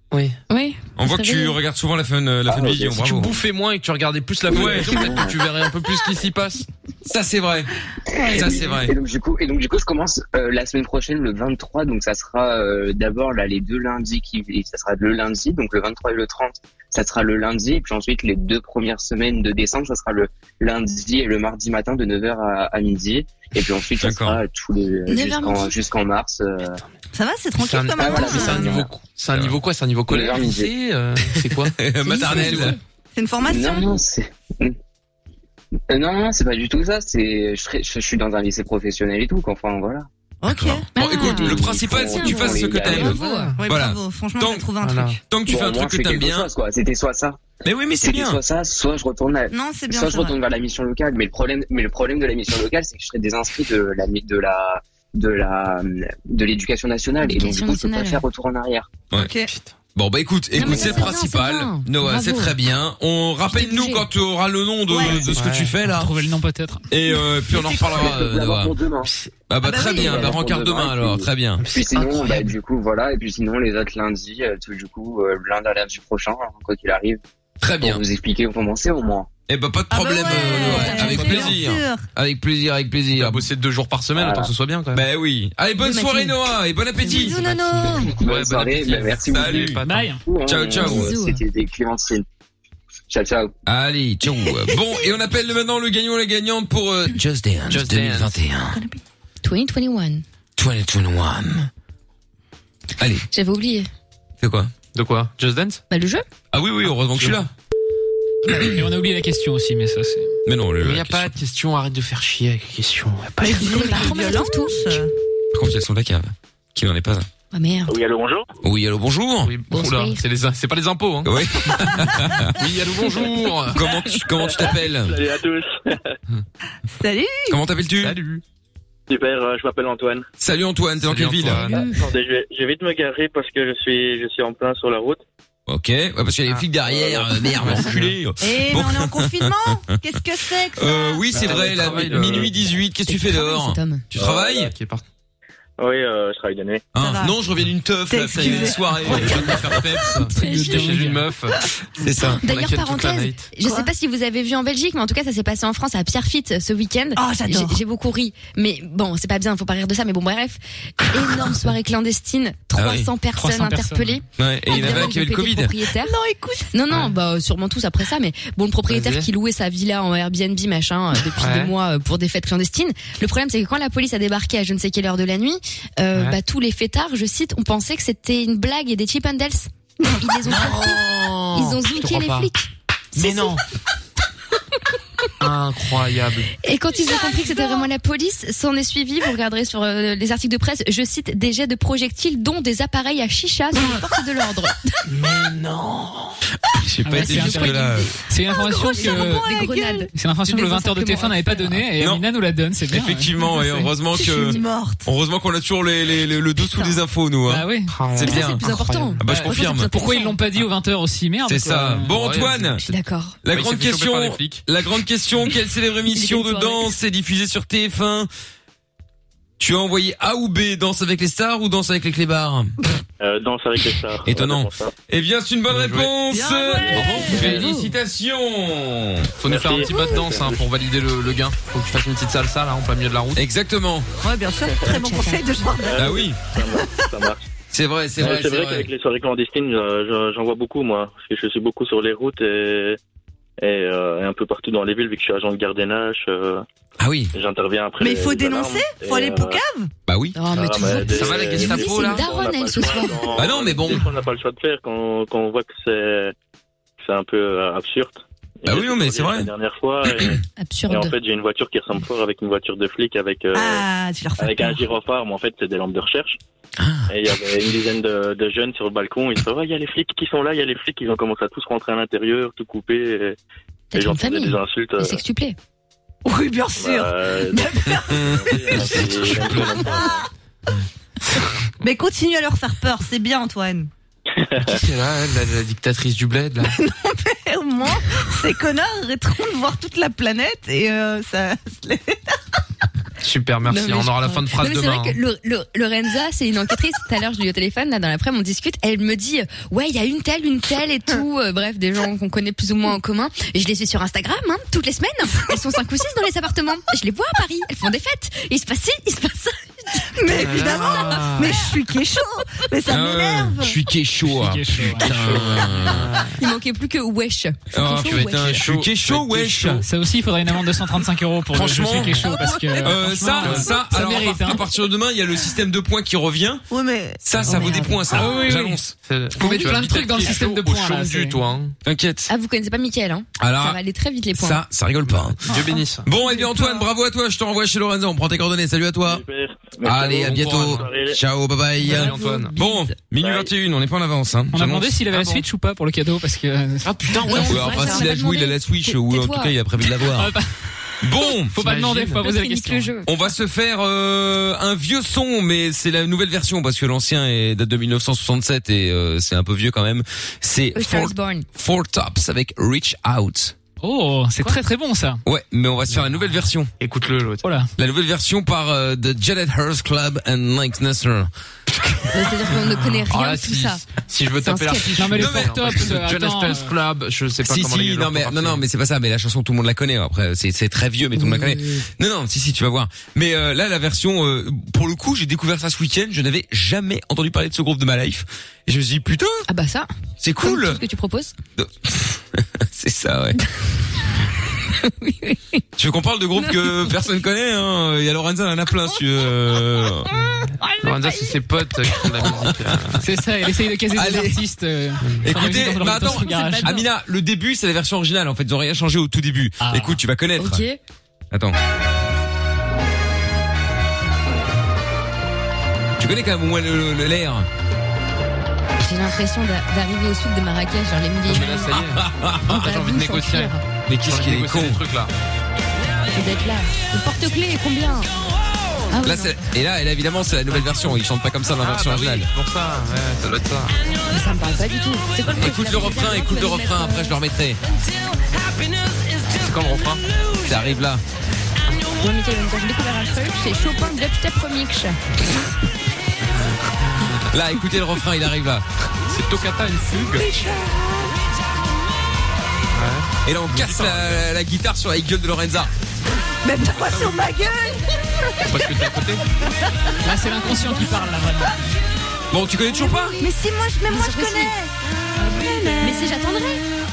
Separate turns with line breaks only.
Oui.
Oui.
On voit que tu regardes souvent la fun, euh, la
Ah,
fun
ok.
vision.
Si tu
bravo.
bouffais moins et que tu regardais plus la
Ouais.
télévision, peut-être que tu verrais un peu plus ce qui s'y passe.
Ça c'est vrai.
Et
Ça
donc-
c'est vrai.
Et donc du coup, et donc du coup, je commence euh, la semaine prochaine le 23, donc ça sera euh, d'abord là les deux lundis qui, et ça sera le lundi, donc le 23 et le 30, ça sera le lundi, et puis ensuite les deux premières semaines de décembre, ça sera le lundi et le mardi matin de 9h à, à midi, Et puis ensuite, ça sera tous les
Neuf heures
jusqu'en
midi.
jusqu'en mars. euh,
Ça va, c'est tranquille
un-
comme
ah,
un
voilà,
temps,
c'est
euh,
un
niveau- C'est un niveau quoi C'est un niveau collège,
Organisé.
lycée, euh, C'est quoi
Maternelle.
C'est une formation.
Non, non, c'est. Euh, non, non, c'est pas du tout ça. C'est, je, serai- je, je suis dans un lycée professionnel et tout. quoi. Enfin, voilà.
Ok.
Bon, écoute, le principal, c'est que tu
Tiens,
fasses
bon,
hein, ce
les
que
gars,
t'aimes.
bravo.
Ouais,
Voilà.
Ah. bravo. Franchement,
Tant-
on a trouvé un
Voilà.
truc.
Tant que tu
Bon,
fais un
moi,
truc
je fais
que t'aimes
quelque
bien.
chose, quoi. C'était soit ça.
Mais oui, mais c'est
C'était
bien.
Soit ça, soit je retourne. à-
Non, c'est bien,
Soit
c'est
je retourne
vrai.
vers la mission locale. Mais le problème, mais le problème de la mission locale, c'est que je serais désinscrit de la, mi- de la, de la, de l'éducation nationale. Et donc, du
Éducation
coup, je peux pas
nationale.
faire retour en arrière.
Ouais. Bon bah écoute,
Non, mais
écoute,
ça,
c'est
c'est
le
bien,
principal.
c'est bien.
Noah,
Bravo.
c'est très bien. On rappelle-nous quand tu auras le nom de, de ce que tu fais là.
Trouver le nom peut-être.
Et euh, puis on en reparlera.
Je peux
euh,
l'avoir
Noah.
pour demain.
Ah bah très bien,
Je peux
bah
l'avoir
rencard
pour
demain
et
alors,
puis-
très bien.
Puis sinon, bah, du coup, voilà. Et puis sinon, les autres lundis, euh, tout, du coup, euh, lundi à lundi prochain, hein, quoi qu'il arrive.
Très
bien. Pour vous expliquer comment c'est au moins.
Eh ben, pas de problème, euh, Noah. avec plaisir.
sûr.
Avec plaisir, avec plaisir.
Bah, bosser deux jours par semaine,
Voilà.
autant que ce soit bien quand même.
Bah oui. Allez, bonne
Bonne
soirée
matinée.
Noah et bon appétit.
Bisous, nono.
Bonne soirée, bah, merci beaucoup.
Salut.
Bye.
Ciao, ciao.
C'était des Clémentines. Ciao, ciao.
Allez, ciao. bon, et on appelle maintenant le gagnant ou la gagnante pour euh, Just Dance
Just Dance.
2021.
2021.
2021. Allez,
J'avais oublié.
c'est quoi
De quoi Just Dance
Bah, le jeu.
Ah oui, oui, heureusement que je suis là.
Et on a oublié la question aussi, mais ça c'est.
Mais non, le.
Il n'y a pas de question, arrête de faire chier avec les questions. Y a pas-
Par contre, elles sont de la cave. Qui n'en est pas un.
Oh,
Ah merde.
Oui, allô, bonjour.
Oui, allô, bonjour.
Oui, oula, c'est les- c'est pas les impôts. Hein.
Oui.
oui, allô, bonjour.
Comment tu comment tu t'appelles
Salut à tous.
Salut.
Comment t'appelles-tu
Salut.
Super, euh, je m'appelle Antoine. Euh,
Salut Antoine, t'es dans quelle
Salut
ville
Antoine.
Euh,
Attendez, je vais, je vais vite me garer parce que je suis, je suis en plein sur la route.
Ok, ouais, parce qu'il y a les flics derrière, euh, merde, enculé.
Eh, mais
Bon.
on est en confinement. Qu'est-ce que c'est que ça
Euh, oui,
Bah,
c'est
Ah,
vrai,
ouais,
la,
travail,
minuit
euh,
18, qu'est-ce que tu fais dehors Tu travailles
Oui, euh, je travaille de nuit.
Hein, Non, je reviens d'une teuf,
T'es
là, ça y est, une
excusé.
soirée, je viens de me faire peps.
J'étais chez une meuf.
C'est ça.
D'ailleurs, parenthèse, je sais pas si vous avez vu en Belgique, mais en tout cas, ça s'est passé en France à Pierrefitte ce week-end.
Oh, j'adore.
J'ai- J'ai beaucoup ri. Mais bon, c'est pas bien, faut pas rire de ça, mais bon, bref. Énorme soirée clandestine,
Ah oui.
300 personnes
300 personnes.
interpellées.
Ouais, et il y en
Évidemment,
avait un qui avait le
pétaient
Covid.
propriétaire. Non,
écoute.
Non, non, bah, sûrement tous après ça, mais bon, le propriétaire
Vas-y.
qui louait sa villa en Airbnb, machin, euh, depuis
Ouais.
des mois euh, pour des fêtes clandestines. Le problème, c'est que quand la police a débarqué à je ne sais quelle heure de la nuit, euh,
Ouais.
bah, tous les fêtards, je cite, on pensait que c'était une blague et des Chip and Dales. Ils les ont sortis. Ils ont
Je te
zooké
crois
les
pas.
flics.
Mais non. Incroyable.
Et quand ils ont compris que c'était vraiment la police, s'en est suivi, vous regarderez sur euh, les articles de presse, je cite des jets de projectiles dont des appareils à chicha sur les forces de l'ordre.
Mais non.
J'ai
Ah
pas
ouais,
été
c'est
jusque là.
C'est une information
gros charbon à
que.
la Des grenades. gueule.
C'est une information que le
Des
20h de TF1 n'avait pas donné et
Non.
Amina nous la donne, c'est bien.
Effectivement, et heureusement que. Heureusement qu'on a toujours les, les, les- le dessous des infos, nous. Hein.
Bah oui.
Ah,
C'est
Mais ça,
bien.
c'est le plus important.
Ah bah, je
Ouais.
confirme.
Pourquoi ils l'ont pas dit aux 20h aussi Merde.
C'est
quoi.
ça. Bon,
Ouais.
Antoine.
D'accord.
La
Ouais, Bah, il
grande
s'est fait choper
question,
par les flics.
la grande question, quelle célèbre émission de danse est diffusée sur TF1 Tu as envoyé A ou B, Danse avec les stars ou Danse avec les clébards
Euh, danse avec les stars.
Étonnant.
Ouais, c'est pour ça.
Eh bien, c'est une bonne réponse. Félicitations.
Faut nous faire un petit pas de danse hein, pour valider le, le gain. Faut que tu fasses une petite salsa là, en plein milieu de la route.
Exactement.
Ouais, bien sûr. Très bon conseil de Jordan.
Ah oui.
Ça marche.
C'est vrai, c'est
Ouais,
vrai,
c'est
c'est
vrai,
vrai.
qu'avec les soirées clandestines, euh, je- j'en vois beaucoup, moi. Parce que je suis beaucoup sur les routes et, et, euh, et un peu partout dans les villes, vu que je suis agent de gardiennage.
ah oui.
euh, J'interviens après.
Mais il faut
les alarmes
dénoncer.
et,
Faut aller Oh,
euh,
poucave.
Bah oui.
Non, mais
Ah,
toujours
bah, des-
Ça va la Gestapo
C'est
là
une daronne, elle, ce soir.
Non,
Bah non, mais bon.
des fois, on n'a pas le choix de faire quand, quand on voit que c'est que c'est un peu euh, absurde. Et
Bah oui,
j'ai
non, mais
fait
c'est vrai.
La dernière fois, et, et en
Absurde.
fait, j'ai une voiture qui ressemble fort avec une voiture de flic avec euh,
Ah, tu leur fais
avec un
peur. Ah.
gyrophare, mais en fait, c'est des lampes de recherche. Et il y avait une dizaine de, de jeunes sur le balcon. Ils se disaient, Ouais, il y a les flics qui sont là, il y a les flics. Ils ont commencé à tous rentrer à l'intérieur, tout couper. Et, et
T'as une
j'entendais
famille.
des insultes. euh,
Et sextuplé.
Oui, bien sûr.
bah, euh,
Mais continue à leur faire peur. C'est bien, Antoine.
Qui c'est là, elle, la, la dictatrice du bled là
Et au moins, ces connards arrêteront de voir toute la planète et euh, ça.
Super, merci.
Non, mais
on aura la
je crois.
fin de phrase
Non, mais
demain.
C'est vrai que
hein.
Lo- Lo- Lorenza, c'est une enquêtrice. Tout à l'heure, je l'ai eu au téléphone, là, dans l'après-midi, on discute. Elle me dit, euh, ouais, il y a une telle, une telle et tout. euh, bref, des gens qu'on connaît plus ou moins en commun. Et je les suis sur Instagram, hein, toutes les semaines. Elles sont 5 ou 6 dans les appartements. Je les vois à Paris. Elles font des fêtes. Il se passe ci, il se passe ça.
Mais
Ah.
évidemment, mais je suis qui est chaud. Mais ça
Putain,
m'énerve.
Ah, Je suis Kécho. ah, Putain.
Il manquait plus que wesh.
Oh putain, je suis Kécho, wesh.
Ça aussi, il faudrait une amende de 135 euros pour
Franchement,
le je suis chaud parce que
Euh, ça,
franchement,
ça,
ça
alors, à
mérite.
par-
hein.
à partir de demain, il y a le système de points qui revient.
Ouais, mais. Oh,
Ça, ça vaut des points, ça.
Ah oui, oui.
J'annonce.
Faut mettre plein de trucs dans le système de points, là, c'est-
toi. hein. T'inquiète.
Ah, vous connaissez pas Mickaël, hein
Alors,
Ça va aller très vite les points.
Ça, ça rigole pas. hein.
Dieu bénisse.
Bon, et bien Antoine, bravo à toi. Je te renvoie chez Lorenzo. On prend tes coordonnées. Salut à toi.
Merci
Allez,
à
à
vous.
bientôt.
Bon courage.
Ciao, bye bye.
Salut, Antoine.
Bon, minuit 21, on n'est pas en avance. Hein.
On a
J'annonce.
demandé s'il avait la Switch ou pas pour le cadeau parce que. Ah putain,
Ouais, enfin, s'il a joué, il a la Switch, ou en tout cas, il a prévu de
Ah,
l'avoir.
bah,
Bon,
Faut pas demander, faut pas poser la question.
On va se faire euh, un vieux son, mais c'est la nouvelle version parce que l'ancien est date de 1967 et euh, c'est un peu vieux quand même. C'est
A Star
Four-
is Born.
Four Tops avec Reach Out.
Oh, c'est très très bon ça.
Ouais, mais on va se faire la nouvelle version.
Écoute-le, l'autre.
Voilà.
La nouvelle version par euh, The Janet Hearst Club and Mike Nestor.
C'est-à-dire qu'on ne connaît rien
Ah, là,
de tout
si-
ça.
Si je veux
C'est un
taper la
sketch.
fiche.
Non, mais les
Four
parce
Tops,
que
euh,
John
attends,
Estes Club, je sais pas
si
comment les
si non mais non non mais c'est pas ça mais la chanson tout le monde la connaît hein. après c'est c'est très vieux mais tout le monde la connaît non non si si tu vas voir mais euh, là la version euh, pour le coup j'ai découvert ça ce week-end je n'avais jamais entendu parler de ce groupe de ma life et je me suis dit putain
ah bah ça
c'est
Comme
cool
tout ce que tu proposes.
c'est ça ouais tu veux qu'on parle de groupes que personne connaît hein il y a Lorenza elle en a plein si tu veux euh.
Oh,
Lorenza c'est ses potes qui font de la musique
C'est ça, elle essaye de caser des artistes. euh, dans la
Écoutez,
musique, dans leur-
bah
dans
attends,
son garage.
Amina, le début c'est la version originale en fait, ils ont rien changé au tout début. Écoute, tu vas connaître.
Ah. Ok.
Attends. Tu connais quand même au moins le- le- le- l'air.
J'ai l'impression d'a- d'arriver au sud de Marrakech, genre les milliers.
Ah, Mais là ça y
Ah,
On
est, j'ai envie de
s'en
négocier.
fuir.
Mais qu'est-ce qu'il est con.
là
Faut d'être Ah, là. Le porte-clés, combien Ah ouais,
Là,
non.
c'est- et là, et là, évidemment, c'est la nouvelle version. Ils chantent pas comme ça dans
Ah,
la version originale.
bah Pour ça, ouais, ça doit être ça.
Mais ça me parle pas du tout. C'est quoi le
Écoute le refrain, écoute le refrain. Après, je le remettrai.
C'est quand le refrain
Ça arrive là.
Moi, Mickaël, quand j'ai découvert un truc, c'est Chopin de Dubstep Remix.
Là, écoutez le refrain, il arrive là.
C'est Toccata une fugue.
Et là, on casse la, la guitare sur la gueule de Lorenza.
Mais pourquoi sur ma gueule
Parce que t'es à côté.
Là, c'est l'inconscient qui parle là vraiment.
Bon, tu connais toujours pas
Mais si moi, je, même moi, je connais.
Mais c'est Ah, j'attendrai.